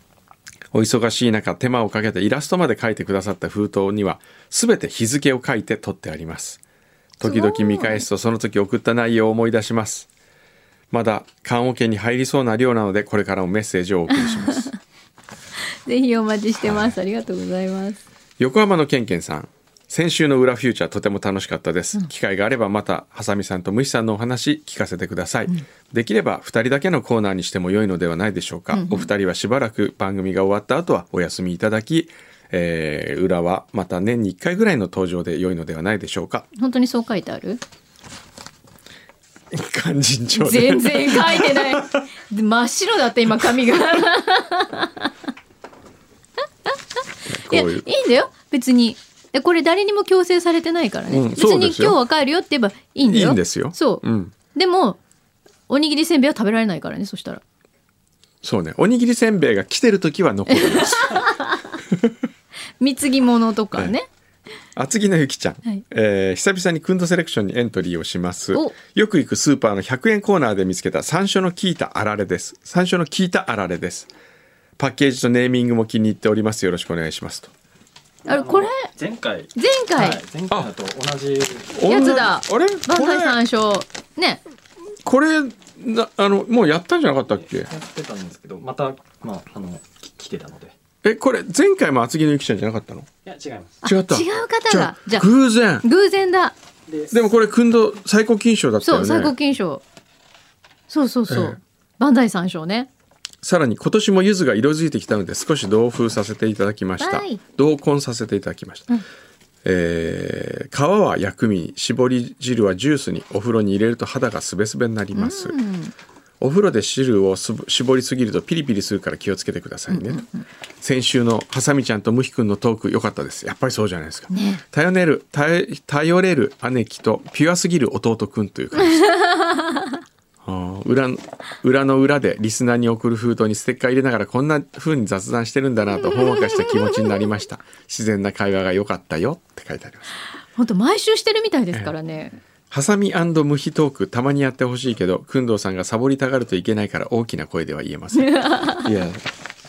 お忙しい中手間をかけてイラストまで書いてくださった封筒には全て日付を書いて取ってあります時々見返すとその時送った内容を思い出しますまだ缶桶に入りそうな量なのでこれからもメッセージをお送りしますぜひお待ちしてます、ありがとうございます横浜のケンケンさん先週の裏フューチャーとても楽しかったです、機会があればまたハサミさんとムシさんのお話聞かせてください、できれば2人だけのコーナーにしても良いのではないでしょうか、お二人はしばらく番組が終わった後はお休みいただき、えー裏はまた年に1回ぐらいの登場で良いのではないでしょう か本当にそう書いてある肝心帳で全然書いてない で真っ白だって今髪がいこうやいいいうんだよ別にえこれ誰にも強制されてないからね、うん別そうにです今よ日は帰るよって言えばいいんだよいいんですよそう、うんでもおにぎりせんべいは食べられないからねそしたらそうねおにぎりせんべいが来てる時は残るんです貢ぎ物とかね、厚木のゆきちゃん、はいえー久々にくんどセレクションにエントリーをしますおよく行くスーパーの100円コーナーで見つけた山椒の効いたあられです山椒の効いたあられですパッケージとネーミングも気に入っておりますよろしくお願いしますとあれこれ前回前回、はい、前回のと同じやつだあれ万歳これ三章ねこれなあのもうやったんじゃなかったっけやってたんですけどまたまああのき来てたのでいえこれ前回も厚木のゆきちゃんじゃなかったのや違います違った違う方じがゃじゃああ偶然偶然だででもこれくんど最高金賞だったそようね最高金賞そうそうそう、ええ万歳三章ねさらに今年も柚子が色づいてきたので少し同封させていただきましたはい同梱させていただきました、えー皮は薬味に絞り汁はジュースにお風呂に入れると肌がすべすべになります、お風呂で汁をすぶ絞りすぎるとピリピリするから気をつけてくださいね、先週のハサミちゃんとムヒ君のトーク良かったですやっぱりそうじゃないですか、頼れる頼頼れる姉貴とピュアすぎる弟くんという感じあー裏の裏の裏でリスナーに送る封筒にステッカー入れながらこんな風に雑談してるんだな とほんわかした気持ちになりました自然な会話が良かったよって書いてあります本当毎週してるみたいですからね、ハサミムヒトークたまにやってほしいけど工藤さんがサボりたがるといけないから大きな声では言えませ んいや